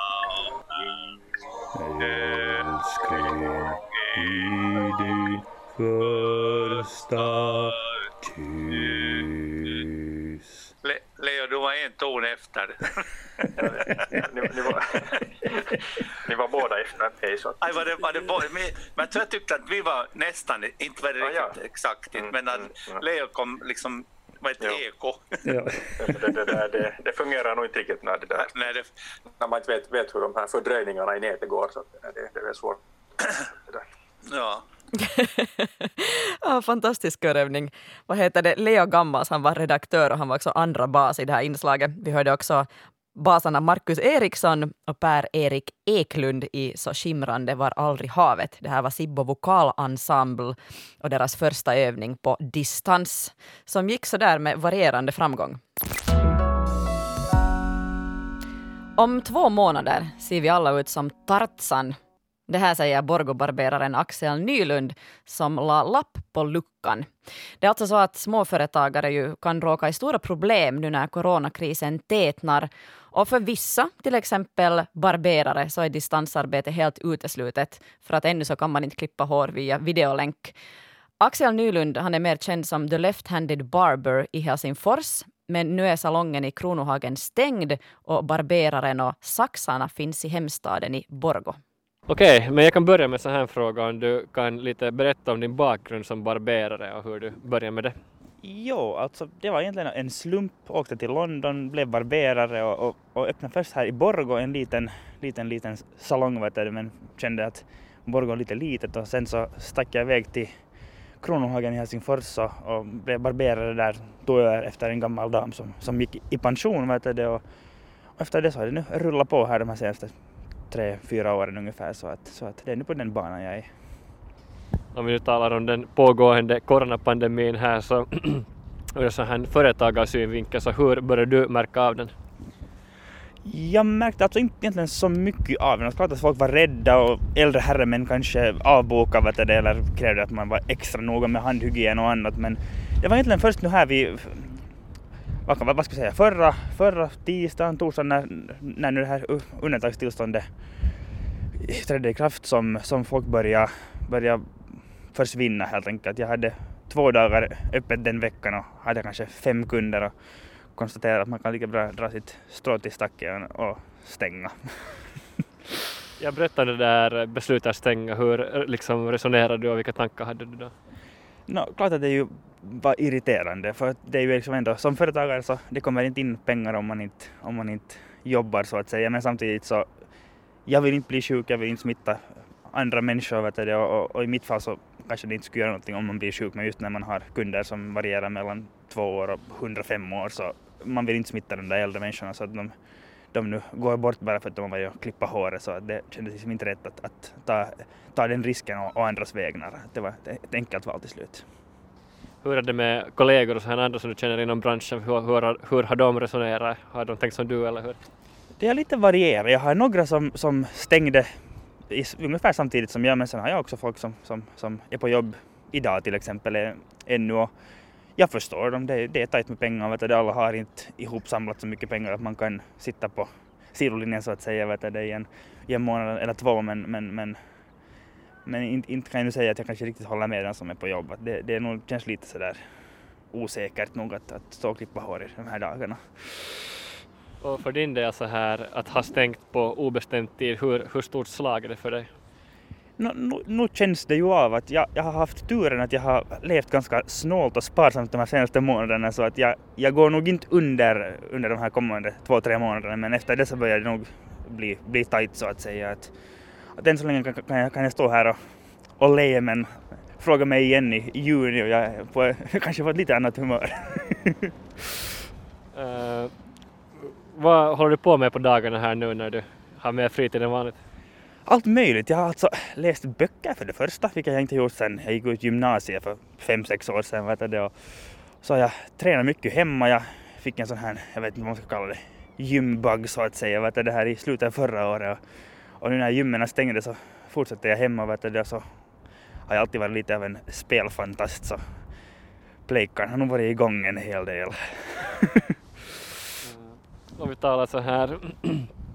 Älskling i din första kyss. Le, Leo, du var en ton efter. ni, var, båda efter mig. Så. Aj, var det, var det både, men, men jag tyckte att vi var nästan, inte var det Ah, ja. riktigt exakt, Mm, men att mm, mm. Leo kom liksom, var ett Ja. eko. Ja. Det, det, det, det, fungerar nog inte riktigt när, det där, Nej, det, när man inte vet, vet hur de här fördröjningarna i nätet går. Så det, det är svårt. Ja. ja, fantastisk körövning. Vad heter det? Leo Gammas, han var redaktör och han var också andra bas i det här inslaget. Vi hörde också basarna Marcus Eriksson och Per-Erik Eklund i Så skimrande var aldrig havet. Det här var Sibbo vokalensemble och deras första övning på distans som gick så där med varierande framgång. Om två månader ser vi alla ut som Tarzan. Det här säger Borgobarberaren Axel Nylund som la lapp på luckan. Det är alltså så att småföretagare ju kan råka i stora problem nu när coronakrisen tätnar. Och för vissa, till exempel barberare, så är distansarbete helt uteslutet för att ännu så kan man inte klippa hår via videolänk. Axel Nylund han är mer känd som The Left-Handed Barber i Helsingfors men nu är salongen i Kronohagen stängd och barberaren och saxarna finns i hemstaden i Borgo. Okej, men jag kan börja med så här en fråga om du kan lite berätta om din bakgrund som barberare och hur du började med det. Jo, alltså det var egentligen en slump. Åkte till London, blev barberare och, och, och öppnade först här i Borgo en liten, liten, liten salong vet du, men kände att Borgo är lite litet och sen så stack jag iväg till Kronohagen i Helsingfors och, och blev barberare där, tog över efter en gammal dam som, som gick i pension vet du, och, och efter det så har det nu rullat på här de här senaste tre, fyra åren ungefär så att, så att det är nu på den banan jag är. Om vi nu talar om den pågående coronapandemin här så ur så här företagarsynvinkel så hur började du märka av den? Jag märkte alltså inte egentligen så mycket av den. Klart att folk var rädda och äldre herremän kanske avbokade du, eller krävde att man var extra noga med handhygien och annat. Men det var egentligen först nu här vid, vad, kan- vad ska jag säga, förra, förra tisdagen, torsdagen när, när nu det här undantagstillståndet trädde i kraft som, som folk började, började försvinna helt enkelt. Jag hade två dagar öppet den veckan och hade kanske fem kunder och konstaterade att man kan lika bra dra sitt strå till stacken och stänga. Jag berättade det där beslutet att stänga, hur liksom resonerade du och vilka tankar hade du då? No, klart att det ju var irriterande för det är ju liksom ändå som företagare så det kommer inte in pengar om man inte, om man inte jobbar så att säga. Men samtidigt så jag vill inte bli sjuk, jag vill inte smitta andra människor vet du, och, och, och i mitt fall så kanske det inte skulle göra någonting om man blir sjuk. Men just när man har kunder som varierar mellan två år och 105 år så man vill inte smitta de där äldre människorna så att de, de nu går bort bara för att de varit och klippa håret så det kändes liksom inte rätt att, att ta, ta den risken och, och andras vägnar. Det var ett, enkelt val till slut. Hur är det med kollegor och så här andra som du känner inom branschen? Hur, hur, hur har de resonerat? Har de tänkt som du eller hur? Det är lite varierat. Jag har några som, som stängde i, ungefär samtidigt som jag men sen har jag också folk som, som, som är på jobb idag till exempel ä- ännu och jag förstår dem. Det, är- det är tajt med pengar. Vet du, alla har inte ihopsamlat så mycket pengar att man kan sitta på sidolinjen så att säga vet du, i, en, i en månad eller två men, men, men, men inte, inte kan jag nu säga att jag kanske riktigt håller med den som är på jobb. Det, det är nog, känns lite sådär osäkert nog att, att stå och klippa hår i de här dagarna. Och för din del så här att ha stängt på obestämd tid, hur, hur stort slag är det för dig? Nu, nu, nu känns det ju av att jag, jag har haft turen att jag har levt ganska snålt och sparsamt de här senaste månaderna så att jag, jag går nog inte under, under de här kommande två, tre månaderna men efter det så börjar det nog bli, bli tajt så att säga. Att, att än så länge kan, kan, jag, kan jag stå här och, och le men fråga mig igen i, juni och jag är på, kanske på ett lite annat humör. uh, vad håller du på med på dagarna här nu när du har mer fritid än vanligt? Allt möjligt. Jag har alltså läst böcker för det första, vilket jag inte gjort sedan jag gick ut gymnasiet för fem, sex år sedan. Vet du, och så har jag tränat mycket hemma. Jag fick en sån här, jag vet inte vad man ska kalla det, gymbug så att säga, vet du, det här i slutet av förra året. Och nu när gymmen stängde så fortsätter jag hemma, vet du, och så har jag alltid varit lite av en spelfantast så Playcard har nog varit igång en hel del. Mm. Om vi talar så här